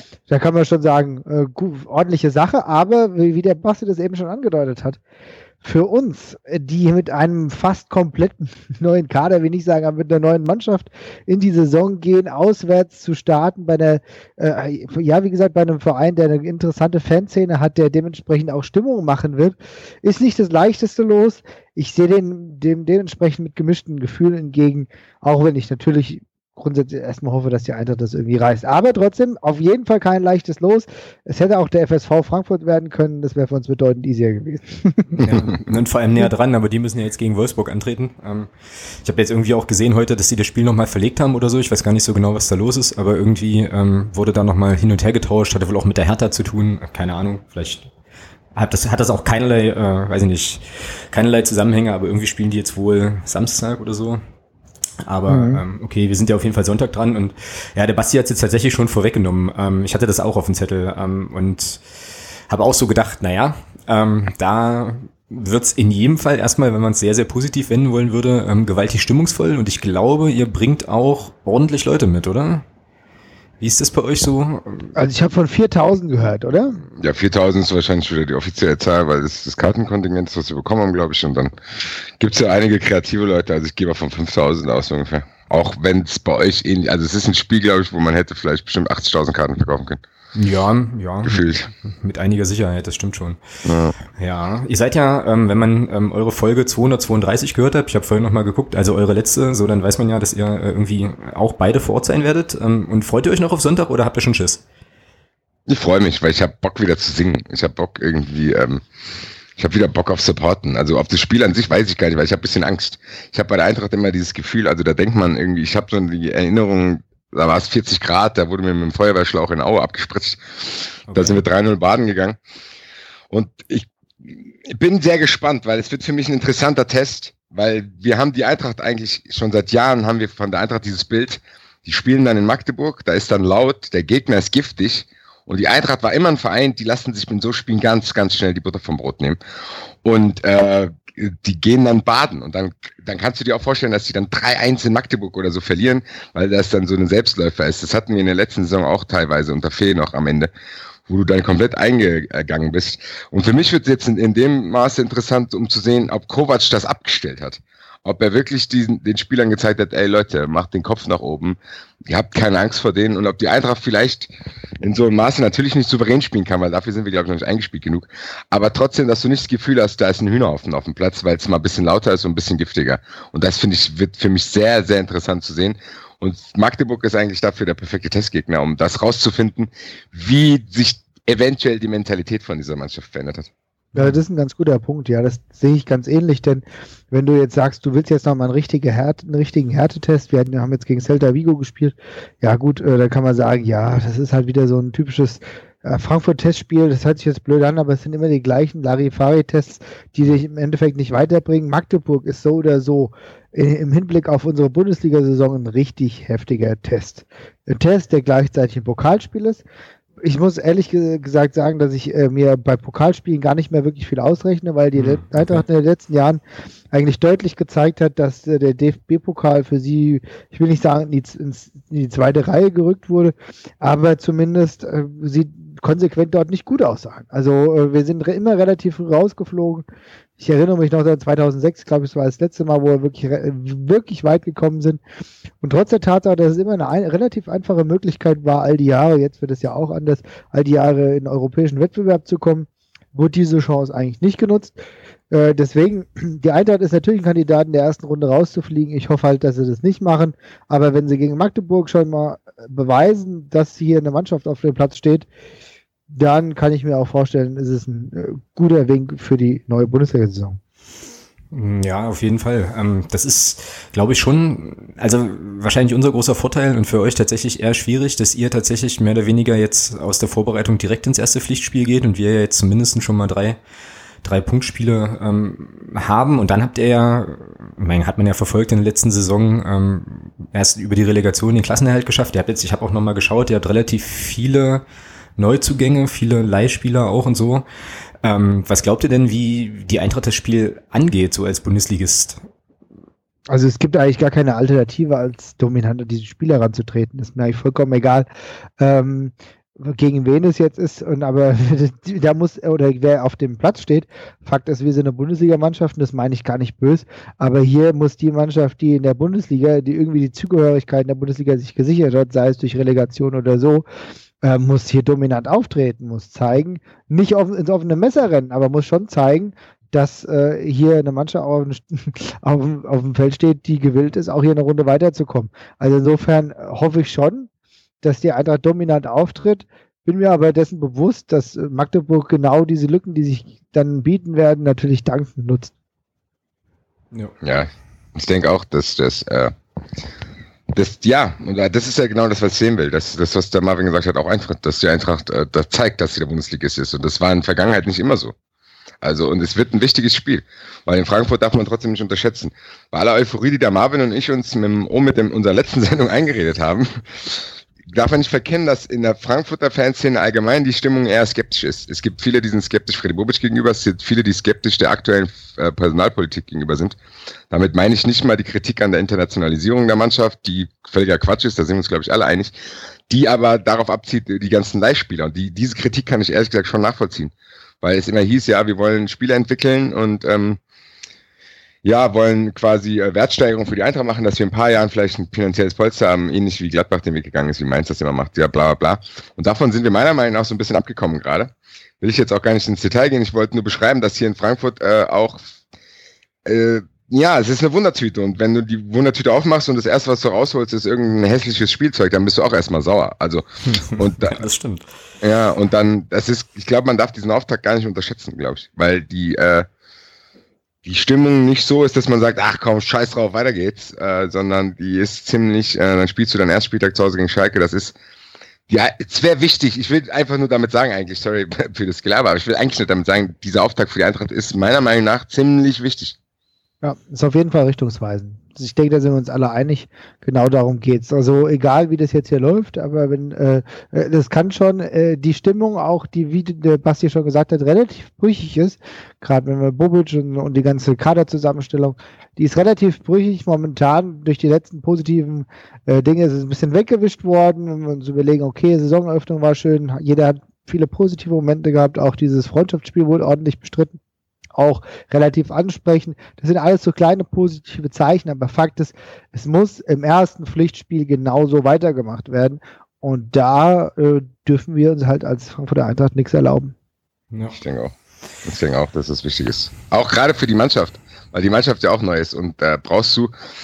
da kann man schon sagen, äh, gut, ordentliche Sache, aber wie, wie der Basti das eben schon angedeutet hat, für uns, die mit einem fast kompletten neuen Kader, will ich sagen, aber mit einer neuen Mannschaft in die Saison gehen, auswärts zu starten, bei einer, äh, ja, wie gesagt, bei einem Verein, der eine interessante Fanszene hat, der dementsprechend auch Stimmung machen wird, ist nicht das leichteste los. Ich sehe den, dem dementsprechend mit gemischten Gefühlen entgegen, auch wenn ich natürlich grundsätzlich erstmal hoffe, dass die Eintracht das irgendwie reißt. Aber trotzdem, auf jeden Fall kein leichtes Los. Es hätte auch der FSV Frankfurt werden können, das wäre für uns bedeutend easier gewesen. ja, und vor allem näher dran, aber die müssen ja jetzt gegen Wolfsburg antreten. Ähm, ich habe jetzt irgendwie auch gesehen heute, dass sie das Spiel nochmal verlegt haben oder so. Ich weiß gar nicht so genau, was da los ist, aber irgendwie ähm, wurde da nochmal hin und her getauscht, hatte wohl auch mit der Hertha zu tun. Keine Ahnung, vielleicht hat das, hat das auch keinerlei, äh, weiß ich nicht, keinerlei Zusammenhänge, aber irgendwie spielen die jetzt wohl Samstag oder so. Aber mhm. ähm, okay, wir sind ja auf jeden Fall Sonntag dran und ja, der Basti hat es jetzt tatsächlich schon vorweggenommen. Ähm, ich hatte das auch auf dem Zettel ähm, und habe auch so gedacht, naja, ähm, da wird's in jedem Fall erstmal, wenn man es sehr, sehr positiv wenden wollen würde, ähm, gewaltig stimmungsvoll und ich glaube, ihr bringt auch ordentlich Leute mit, oder? Wie ist das bei euch so? Also ich habe von 4000 gehört, oder? Ja, 4000 ist wahrscheinlich wieder die offizielle Zahl, weil das ist das Kartenkontingent, was wir bekommen haben, glaube ich. Und dann gibt's ja einige kreative Leute. Also ich gehe mal von 5000 aus ungefähr. Auch wenn es bei euch ähnlich, also es ist ein Spiel, glaube ich, wo man hätte vielleicht bestimmt 80.000 Karten verkaufen können. Ja, ja. Gefühlt. Mit einiger Sicherheit, das stimmt schon. Ja, ja. ihr seid ja, ähm, wenn man ähm, eure Folge 232 gehört hat, ich habe vorhin nochmal geguckt, also eure letzte, so dann weiß man ja, dass ihr äh, irgendwie auch beide vor Ort sein werdet. Ähm, und freut ihr euch noch auf Sonntag oder habt ihr schon Schiss? Ich freue mich, weil ich habe Bock wieder zu singen. Ich habe Bock irgendwie, ähm, ich habe wieder Bock auf Supporten. Also auf das Spiel an sich weiß ich gar nicht, weil ich habe bisschen Angst. Ich habe bei der Eintracht immer dieses Gefühl, also da denkt man irgendwie, ich habe so die Erinnerung, da war es 40 Grad, da wurde mir mit dem Feuerwehrschlauch in Aue abgespritzt. Okay. Da sind wir 3-0 baden gegangen. Und ich bin sehr gespannt, weil es wird für mich ein interessanter Test, weil wir haben die Eintracht eigentlich schon seit Jahren haben wir von der Eintracht dieses Bild. Die spielen dann in Magdeburg, da ist dann laut, der Gegner ist giftig. Und die Eintracht war immer ein Verein, die lassen sich mit so Spielen ganz, ganz schnell die Butter vom Brot nehmen. Und äh, die gehen dann baden und dann, dann kannst du dir auch vorstellen, dass die dann 3-1 in Magdeburg oder so verlieren, weil das dann so ein Selbstläufer ist. Das hatten wir in der letzten Saison auch teilweise unter Fee noch am Ende, wo du dann komplett eingegangen bist. Und für mich wird es jetzt in, in dem Maße interessant, um zu sehen, ob Kovac das abgestellt hat ob er wirklich diesen, den Spielern gezeigt hat, ey Leute, macht den Kopf nach oben, ihr habt keine Angst vor denen und ob die Eintracht vielleicht in so einem Maße natürlich nicht souverän spielen kann, weil dafür sind wir, glaube ich, noch nicht eingespielt genug, aber trotzdem, dass du nicht das Gefühl hast, da ist ein Hühnerhaufen auf dem Platz, weil es mal ein bisschen lauter ist und ein bisschen giftiger. Und das, finde ich, wird für mich sehr, sehr interessant zu sehen. Und Magdeburg ist eigentlich dafür der perfekte Testgegner, um das rauszufinden, wie sich eventuell die Mentalität von dieser Mannschaft verändert hat. Ja, das ist ein ganz guter Punkt. Ja, das sehe ich ganz ähnlich, denn wenn du jetzt sagst, du willst jetzt noch mal einen, richtige Härte, einen richtigen Härtetest, wir haben jetzt gegen Celta Vigo gespielt, ja gut, äh, da kann man sagen, ja, das ist halt wieder so ein typisches äh, Frankfurt-Testspiel, das hört sich jetzt blöd an, aber es sind immer die gleichen Larifari-Tests, die dich im Endeffekt nicht weiterbringen. Magdeburg ist so oder so äh, im Hinblick auf unsere Bundesliga-Saison ein richtig heftiger Test. Ein Test, der gleichzeitig ein Pokalspiel ist, ich muss ehrlich gesagt sagen, dass ich äh, mir bei Pokalspielen gar nicht mehr wirklich viel ausrechne, weil die mhm. Eintracht in den letzten Jahren eigentlich deutlich gezeigt hat, dass äh, der DFB-Pokal für sie, ich will nicht sagen, in die, in die, zweite Reihe gerückt wurde, aber zumindest äh, sieht konsequent dort nicht gut aussahen. Also äh, wir sind immer relativ rausgeflogen. Ich erinnere mich noch an 2006, glaube ich, war das letzte Mal, wo wir wirklich, wirklich weit gekommen sind. Und trotz der Tatsache, dass es immer eine ein, relativ einfache Möglichkeit war, all die Jahre, jetzt wird es ja auch anders, all die Jahre in europäischen Wettbewerb zu kommen, wurde diese Chance eigentlich nicht genutzt. Äh, deswegen, die Eintracht ist natürlich ein Kandidat, in der ersten Runde rauszufliegen. Ich hoffe halt, dass sie das nicht machen. Aber wenn sie gegen Magdeburg schon mal beweisen, dass hier eine Mannschaft auf dem Platz steht, dann kann ich mir auch vorstellen, ist es ein äh, guter Wink für die neue Bundesliga-Saison. Mm, ja, auf jeden Fall. Ähm, das ist, glaube ich, schon, also wahrscheinlich unser großer Vorteil und für euch tatsächlich eher schwierig, dass ihr tatsächlich mehr oder weniger jetzt aus der Vorbereitung direkt ins erste Pflichtspiel geht und wir jetzt zumindest schon mal drei, drei Punktspiele ähm, haben. Und dann habt ihr ja, mein, hat man ja verfolgt in der letzten Saison, ähm, erst über die Relegation den Klassenerhalt geschafft. Ihr habt jetzt, ich habe auch nochmal geschaut, ihr habt relativ viele Neuzugänge, viele Leihspieler auch und so. Ähm, was glaubt ihr denn, wie die Eintracht das Spiel angeht, so als Bundesligist? Also es gibt eigentlich gar keine Alternative, als dominant an diese Spieler ranzutreten. Ist mir eigentlich vollkommen egal. Ähm, gegen wen es jetzt ist, und aber da muss, oder wer auf dem Platz steht, Fakt ist, wir sind eine Bundesligamannschaft und das meine ich gar nicht böse, aber hier muss die Mannschaft, die in der Bundesliga, die irgendwie die Zugehörigkeit in der Bundesliga sich gesichert hat, sei es durch Relegation oder so, äh, muss hier dominant auftreten, muss zeigen, nicht auf, ins offene Messer rennen, aber muss schon zeigen, dass äh, hier eine Mannschaft auf, auf, auf dem Feld steht, die gewillt ist, auch hier eine Runde weiterzukommen. Also insofern hoffe ich schon, dass die Eintracht dominant auftritt. Bin mir aber dessen bewusst, dass Magdeburg genau diese Lücken, die sich dann bieten werden, natürlich dankend nutzt. Ja, ja ich denke auch, dass das, äh, das, ja, das ist ja genau das, was ich sehen will. Das, das was der Marvin gesagt hat, auch einfach, dass die Eintracht äh, das zeigt, dass sie der Bundesligist ist. Und das war in der Vergangenheit nicht immer so. Also, und es wird ein wichtiges Spiel, weil in Frankfurt darf man trotzdem nicht unterschätzen. Bei aller Euphorie, die der Marvin und ich uns mit, dem, oh, mit dem, unserer letzten Sendung eingeredet haben, darf man nicht verkennen, dass in der Frankfurter Fanszene allgemein die Stimmung eher skeptisch ist. Es gibt viele, die sind skeptisch Freddy Bobic gegenüber, es gibt viele, die skeptisch der aktuellen äh, Personalpolitik gegenüber sind. Damit meine ich nicht mal die Kritik an der Internationalisierung der Mannschaft, die völliger Quatsch ist, da sind wir uns, glaube ich, alle einig, die aber darauf abzieht, die ganzen Leihspieler. Und die, diese Kritik kann ich ehrlich gesagt schon nachvollziehen. Weil es immer hieß, ja, wir wollen Spieler entwickeln und ähm, ja, wollen quasi äh, Wertsteigerung für die Eintracht machen, dass wir in ein paar Jahren vielleicht ein finanzielles Polster haben, ähnlich wie Gladbach den Weg gegangen ist, wie Mainz das immer macht, ja, bla, bla, bla. Und davon sind wir meiner Meinung nach so ein bisschen abgekommen gerade. Will ich jetzt auch gar nicht ins Detail gehen. Ich wollte nur beschreiben, dass hier in Frankfurt äh, auch, äh, ja, es ist eine Wundertüte. Und wenn du die Wundertüte aufmachst und das erste, was du rausholst, ist irgendein hässliches Spielzeug, dann bist du auch erstmal sauer. Also, und da, ja, das stimmt. Ja, und dann, das ist, ich glaube, man darf diesen Auftrag gar nicht unterschätzen, glaube ich. Weil die, äh, die Stimmung nicht so ist, dass man sagt, ach komm, scheiß drauf, weiter geht's, äh, sondern die ist ziemlich, äh, dann spielst du deinen Erstspieltag zu Hause gegen Schalke, das ist, ja, es wäre wichtig, ich will einfach nur damit sagen, eigentlich, sorry für das Gelaber, aber ich will eigentlich nur damit sagen, dieser Auftrag für die Eintracht ist meiner Meinung nach ziemlich wichtig. Ja, ist auf jeden Fall richtungsweisend. Ich denke, da sind wir uns alle einig. Genau darum geht's. Also egal, wie das jetzt hier läuft, aber wenn äh, äh, das kann schon äh, die Stimmung auch, die wie der Basti schon gesagt hat, relativ brüchig ist. Gerade wenn wir Bobic und, und die ganze Kaderzusammenstellung, die ist relativ brüchig momentan durch die letzten positiven äh, Dinge. ist Es ein bisschen weggewischt worden. Wenn wir uns überlegen, okay, Saisonöffnung war schön, jeder hat viele positive Momente gehabt, auch dieses Freundschaftsspiel wurde ordentlich bestritten auch relativ ansprechen. Das sind alles so kleine positive Zeichen, aber Fakt ist, es muss im ersten Pflichtspiel genauso weitergemacht werden. Und da äh, dürfen wir uns halt als Frankfurter Eintracht nichts erlauben. Ja. Ich denke auch. Ich denke auch, dass das wichtig ist. Auch gerade für die Mannschaft, weil die Mannschaft ja auch neu ist. Und da äh, brauchst du